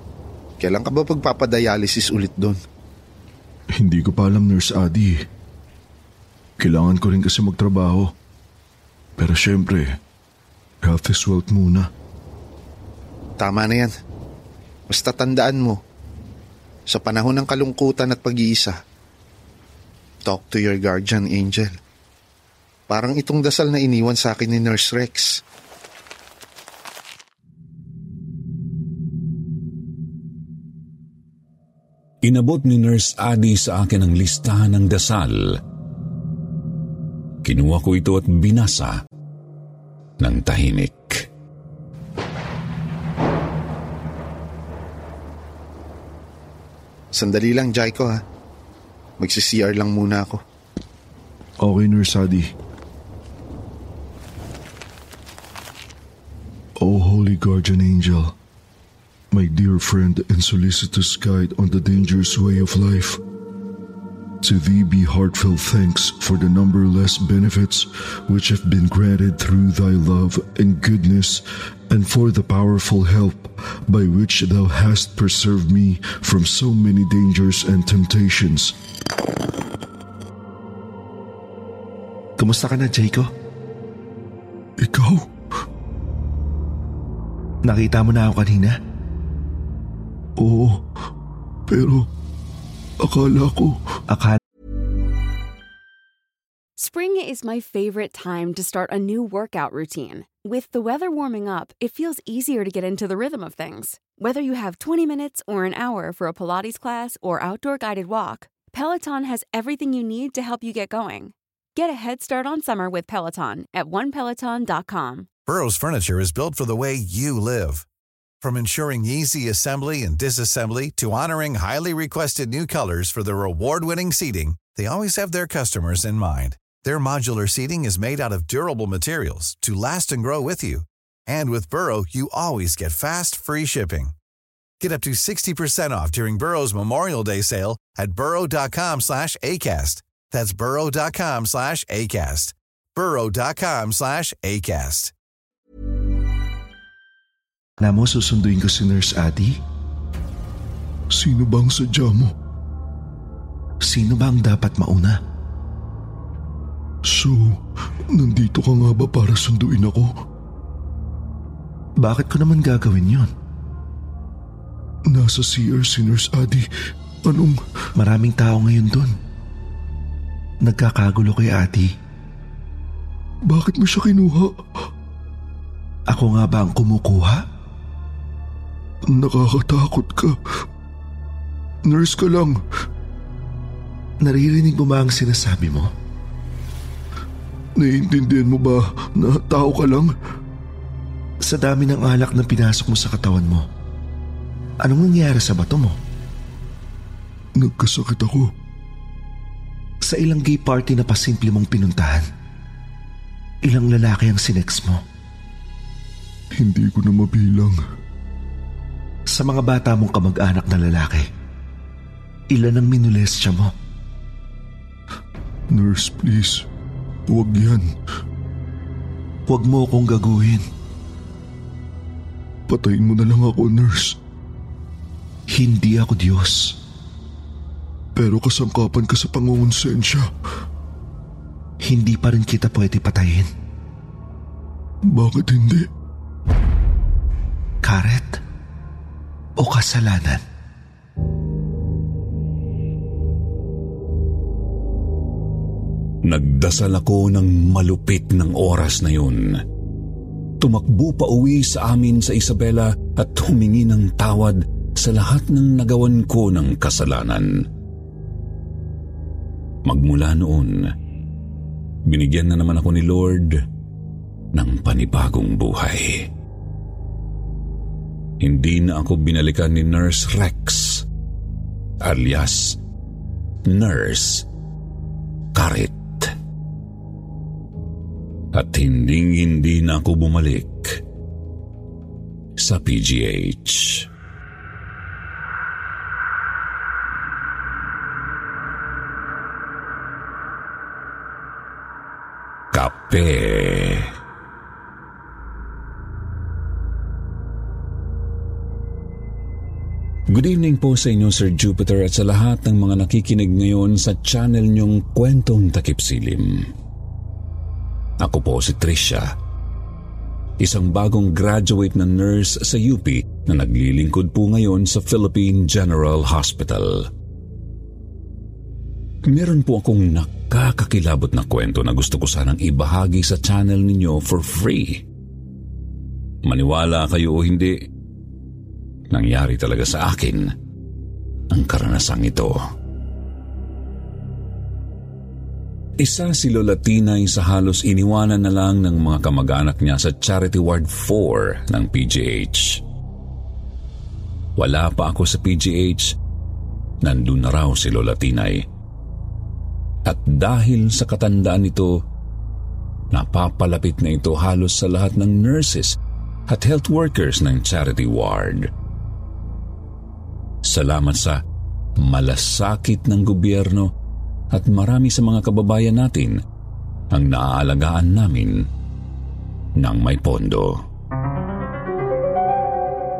Kailan ka ba pagpapadialysis ulit doon? Hindi ko pa alam, Nurse Adi. Kailangan ko rin kasi magtrabaho. Pero syempre, health is wealth muna. Tama na yan. Basta tandaan mo, sa panahon ng kalungkutan at pag-iisa, talk to your guardian angel. Parang itong dasal na iniwan sa akin ni Nurse Rex. Inabot ni Nurse Adi sa akin ang listahan ng dasal. Kinuha ko ito at binasa ng tahimik. Sandali lang, Jaiko ha. Magsi-CR lang muna ako. Okay, Nurse Adi. O Holy Guardian Angel, my dear friend and solicitous guide on the dangerous way of life, to thee be heartfelt thanks for the numberless benefits which have been granted through thy love and goodness, and for the powerful help by which thou hast preserved me from so many dangers and temptations. Kumusta ka na, Jayco? Ikaw? Nakita mo na ako kanina? Oo, pero akala ko Akala Spring is my favorite time to start a new workout routine. With the weather warming up, it feels easier to get into the rhythm of things. Whether you have 20 minutes or an hour for a Pilates class or outdoor guided walk, Peloton has everything you need to help you get going. Get a head start on summer with Peloton at onepeloton.com. Burrow's furniture is built for the way you live. From ensuring easy assembly and disassembly to honoring highly requested new colors for their award-winning seating, they always have their customers in mind. Their modular seating is made out of durable materials to last and grow with you. And with Burrow, you always get fast, free shipping. Get up to 60% off during Burrow's Memorial Day sale at burrow.com slash ACAST. That's burrow.com slash ACAST. burrow.com slash ACAST. Mo susunduin ko si Nurse Adi? Sino bang sadya mo? sino ba ang dapat mauna? So, nandito ka nga ba para sunduin ako? Bakit ko naman gagawin yon? Nasa CR si Nurse Adi. Anong... Maraming tao ngayon doon. Nagkakagulo kay ati. Bakit mo siya kinuha? Ako nga ba ang kumukuha? Nakakatakot ka. Nurse ka lang. Naririnig mo ba ang sinasabi mo? Naiintindihan mo ba na tao ka lang? Sa dami ng alak na pinasok mo sa katawan mo, anong nangyari sa bato mo? Nagkasakit ako. Sa ilang gay party na pasimple mong pinuntahan, ilang lalaki ang sinex mo? Hindi ko na mabilang. Sa mga bata mong kamag-anak na lalaki, ilan ang minulestya mo? Nurse, please. Huwag yan. Huwag mo akong gaguhin. Patayin mo na lang ako, nurse. Hindi ako Diyos. Pero kasangkapan ka sa pangungonsensya. Hindi pa rin kita pwede patayin. Bakit hindi? Karet o kasalanan? Nagdasal ako ng malupit ng oras na yun. Tumakbo pa uwi sa amin sa Isabela at humingi ng tawad sa lahat ng nagawan ko ng kasalanan. Magmula noon, binigyan na naman ako ni Lord ng panibagong buhay. Hindi na ako binalikan ni Nurse Rex alias Nurse Karit. At hinding-hindi na ako bumalik sa PGH. Kape. Good evening po sa inyo Sir Jupiter at sa lahat ng mga nakikinig ngayon sa channel niyong Kwentong Takip Silim. Ako po si Trisha, isang bagong graduate na nurse sa UP na naglilingkod po ngayon sa Philippine General Hospital. Meron po akong nakakakilabot na kwento na gusto ko sanang ibahagi sa channel ninyo for free. Maniwala kayo o hindi, Nangyari talaga sa akin ang karanasang ito. Isa si Lola Tinay sa halos iniwanan na lang ng mga kamag-anak niya sa Charity Ward 4 ng PGH. Wala pa ako sa PGH, nandun na raw si Lola Tinay. At dahil sa katandaan nito, napapalapit na ito halos sa lahat ng nurses at health workers ng Charity Ward. Salamat sa malasakit ng gobyerno at marami sa mga kababayan natin ang naaalagaan namin ng may pondo.